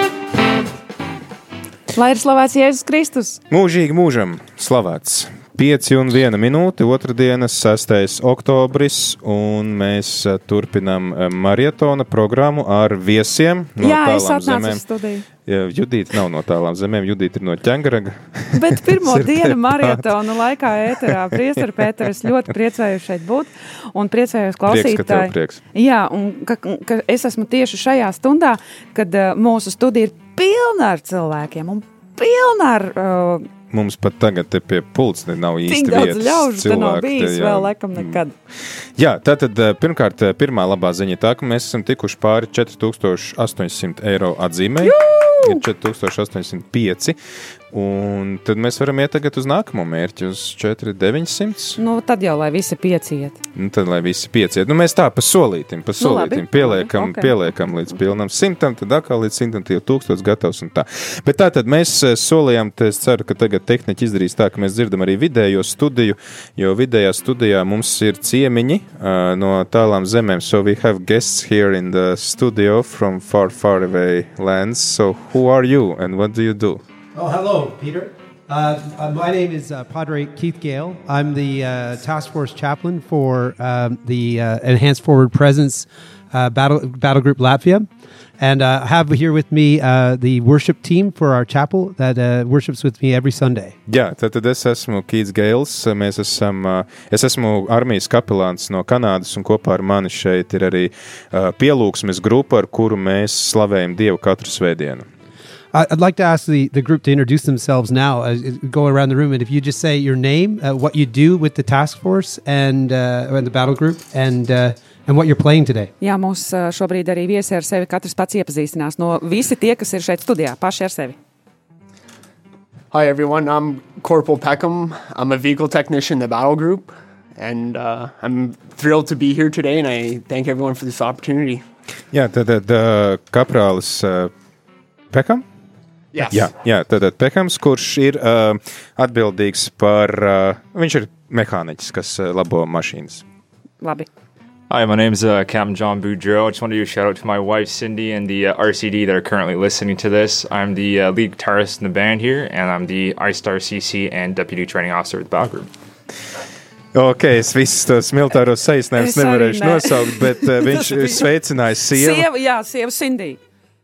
Lai ir slavēts Jēzus Kristus! Mūžīgi mūžam slavēts! 5 un 1 minūte, otrdienas, 6. oktobris, un mēs eh, turpinām eh, maratona programmu ar viesiem no Jā, es tālām atnācu zemēm. uz studiju. Jā, Judīta nav no tālām zemēm, Judīta ir no ķēngaraga. Bet pirmo dienu maratona laikā ēterā priesteru Pēteru es ļoti priecājos šeit būt un priecājos klausītāji. prieks. Jā, un ka, ka es esmu tieši šajā stundā, kad uh, mūsu studija ir pilna ar cilvēkiem un pilna ar uh, Mums pat tagad te pie ne- nav īsti tik daudz ļaužu, nav cilvēku te, bijis jā. vēl laikam nekad. Jā, tātad eh, pirmkārt, pirmā labā ziņa tā, ka mēs esam tikuši pāri 4800 eiro atzīmē. Ir 4805. Un tad mēs varam iet tagad uz nākamo mērķi, uz 4900. Nu, tad jau lai visi pieciet. Nu, tad, lai visi pieciet, nu, mēs tā pa solītim, pa Nu, labi, solītim pieliekam, labi, ok. pieliekam līdz pilnam simtam, tad atkal līdz simtam, jau tūkstots gatavs un tā. Bet tā tad mēs eh, solījām, te es ceru, ka tagad tehniķi izdarīs tā, ka mēs dzirdam arī vidējo studiju, jo vidējā studijā mums ir ciemiņi uh, no tālām zemēm. So we have guests here in the studio from far, far away lands. So who are you and what do you do? Oh, hello, Peter. Uh, uh, my name is uh, Padre Keith Gale. I'm the uh, task force chaplain for um, the uh, Enhanced Forward Presence uh, battle, battle Group Latvia. And uh, I have here with me uh, the worship team for our chapel that uh, worships with me every Sunday. Jā, tad, tad es esmu Kīts Geils. Mēs esam, ā, es esmu armijas kapelāns no Kanādas, un kopā ar mani šeit ir arī ā, pielūgsmes grupa, ar kuru mēs slavējam Dievu katru svētdienu. I- I'd like to ask the, the group to introduce themselves now. Uh, go around the room, and if you just say your name, uh, what you do with the task force and, uh, and the battle group, and, uh, and what you're playing today. Jā, mums uh, šobrīd arī viesi ar sevi katrs pats iepazīstinās. No visi tie, kas ir šeit studijā, paši ar sevi. Hi, everyone. I'm Corporal Peckham. I'm a vehicle technician in the battle group, and uh, I'm thrilled to be here today, and I thank everyone for this opportunity. Jā, tad, tad ā, kaprālis ā, Pekam. Yes. Jā, jā tad, tad Pekams, kurš ir uh, atbildīgs par, uh, viņš ir mehāniķis, kas uh, labo mašīnas. Labi. Hi, my name's uh, Captain John Boudreau. I just want to do a shout out to my wife Cindy and the uh, RCD that are currently listening to this. I'm the uh, lead guitarist in the band here, and I'm the iStar CC and deputy training officer with the battle group. Ok, es visus tos militāros saīsinājumus Es arī nevarēšu ne. nosaukt, bet uh, viņš Tas bija- sveicināja sievu. Sieva, jā, sieva Cindy.